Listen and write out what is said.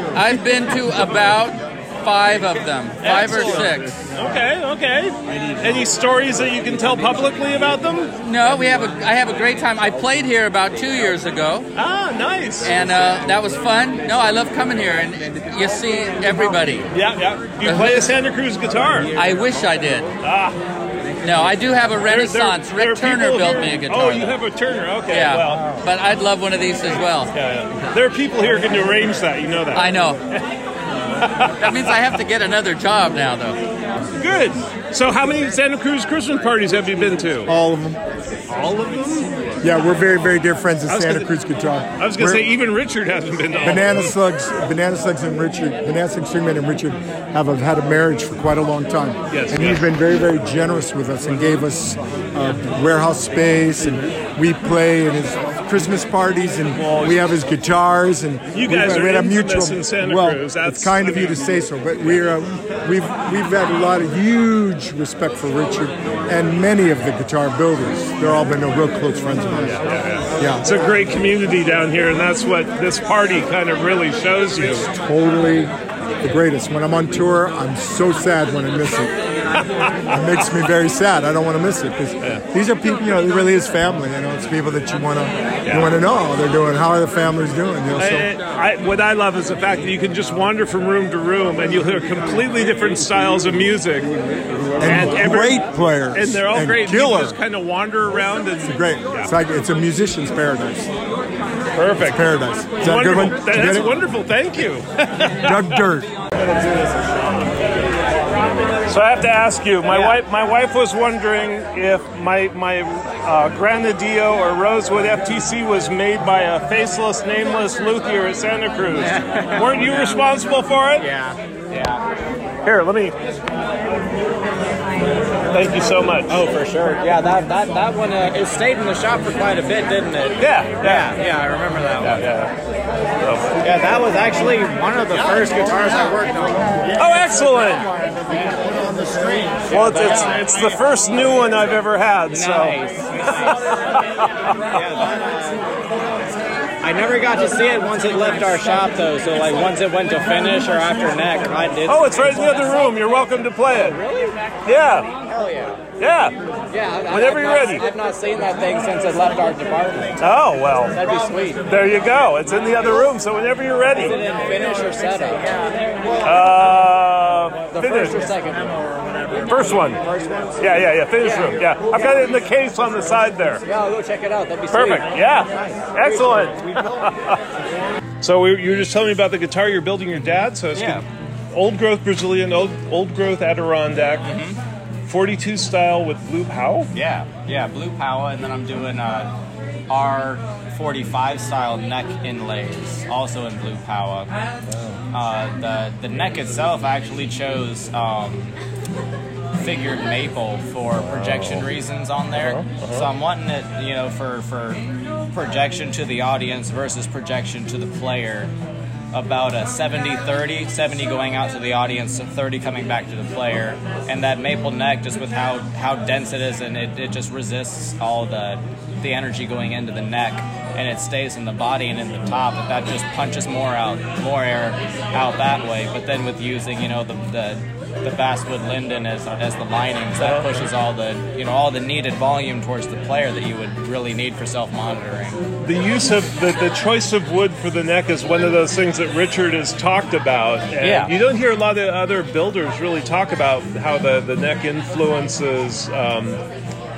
I've been to about five of them, five Excellent. or six. Okay, okay. Any stories that you can tell publicly about them? No, we have a. I have a great time. I played here about two years ago, Ah, nice. and uh, that was fun. No, I love coming here, and you see everybody. Uh-huh. Yeah, yeah. Do you play a Santa Cruz guitar? I wish I did. Ah, No, I do have a There- there- Renaissance. there are Rick Turner people built here- me a guitar. Oh, you though. have a Turner. Okay. yeah, Well, but I'd love one of these as well. yeah, yeah. There are people here who can arrange that. You know that. I know. that means I have to get another job now, though. Good. So, how many Santa Cruz Christmas parties have you been to? All of them. All of them. Yeah, we're very, very dear friends of was Santa gonna- Cruz Guitar. I was going to We're- say even Richard hasn't been to all. of them. Banana Slugs, Banana Slugs and Richard, Banana Slugs Stringman and Richard have have had a marriage for quite a long time. Yes, and yeah. he's been very, very generous with us and gave us uh, warehouse space and we play in his Christmas parties and we have his guitars and You we've- guys are we had a infamous mutual. in Santa well, Cruz. That's- it's kind of I you to mean- say so, but we're uh, we've we've had a lot of huge respect for Richard and many of the guitar builders. They're all been uh, real close friends of ours. yeah. It's a great community down here, and that's what this party kind of really shows you. totally the greatest. When I'm on tour, I'm so sad when I miss it. it makes me very sad. I don't want to miss it because these are people. You know, it really is family. You know, it's people that you want to you want to know how they're doing, how are the families doing. You know, so. I, I, what I love is the fact that you can just wander from room to room and you'll hear completely different styles of music. And, every- great players. And they're all And great. killer. You just kind of wander around and. Great. Yeah. It's like it's a musician's paradise. Perfect. It's paradise. Is that a good wonderful. one? Did you get that's it? wonderful. Thank you. Doug Dirt. So I have to ask you. My wife, my wife was wondering if my my uh, Granadillo or Rosewood FTC was made by a faceless, nameless luthier at Santa Cruz. Weren't you responsible for it? Yeah. Yeah. Here, let me. Thank you so much. Oh, for sure. Yeah, that that, that one uh, it stayed in the shop for quite a bit, didn't it? Yeah, yeah, yeah. I remember that one. Yeah, yeah. that was actually one of the first guitars I worked on. Oh, excellent! On the screen. Well, it's, it's, it's the first new one I've ever had. So. I never got to see it once it left our shop though. So like once it went to finish or after neck, I did. Oh, it's right in the other room. You're welcome to play it. Really? Yeah. Hell yeah. Yeah. Yeah. I- I- Whenever I've you're not- ready. I've not seen that thing since it left our department. Oh well. That'd be sweet. There you go. It's in the other room. So whenever you're Is it ready. in finish or setup? Uh, The finish. first or second one? First one. First one? Yeah, yeah, yeah. Finish room. Yeah. I've got it in the case on the side there. Yeah, I'll go check it out. That'd be Perfect. sweet. Yeah. Excellent. so we, you were just telling me about the guitar you're building your dad. So it's Yeah. gonna- old growth Brazilian, old old growth Adirondack, Mm-hmm. 42 style with blue powell. Yeah, yeah, blue power, and then I'm doing uh, R45 style neck inlays, also in blue power. Uh, the the neck itself, I actually chose um, figured maple for projection reasons on there. So I'm wanting it, you know, for for projection to the audience versus projection to the player. About a 70 30, 70 going out to the audience, and 30 coming back to the player. And that maple neck, just with how, how dense it is, and it, it just resists all the, the energy going into the neck, and it stays in the body and in the top. But that just punches more out, more air out that way. But then with using, you know, the, the the basswood linden as, as the linings that pushes all the you know all the needed volume towards the player that you would really need for self monitoring. The use of the, the choice of wood for the neck is one of those things that Richard has talked about. And Yeah. You don't hear a lot of other builders really talk about how the, the neck influences. Um,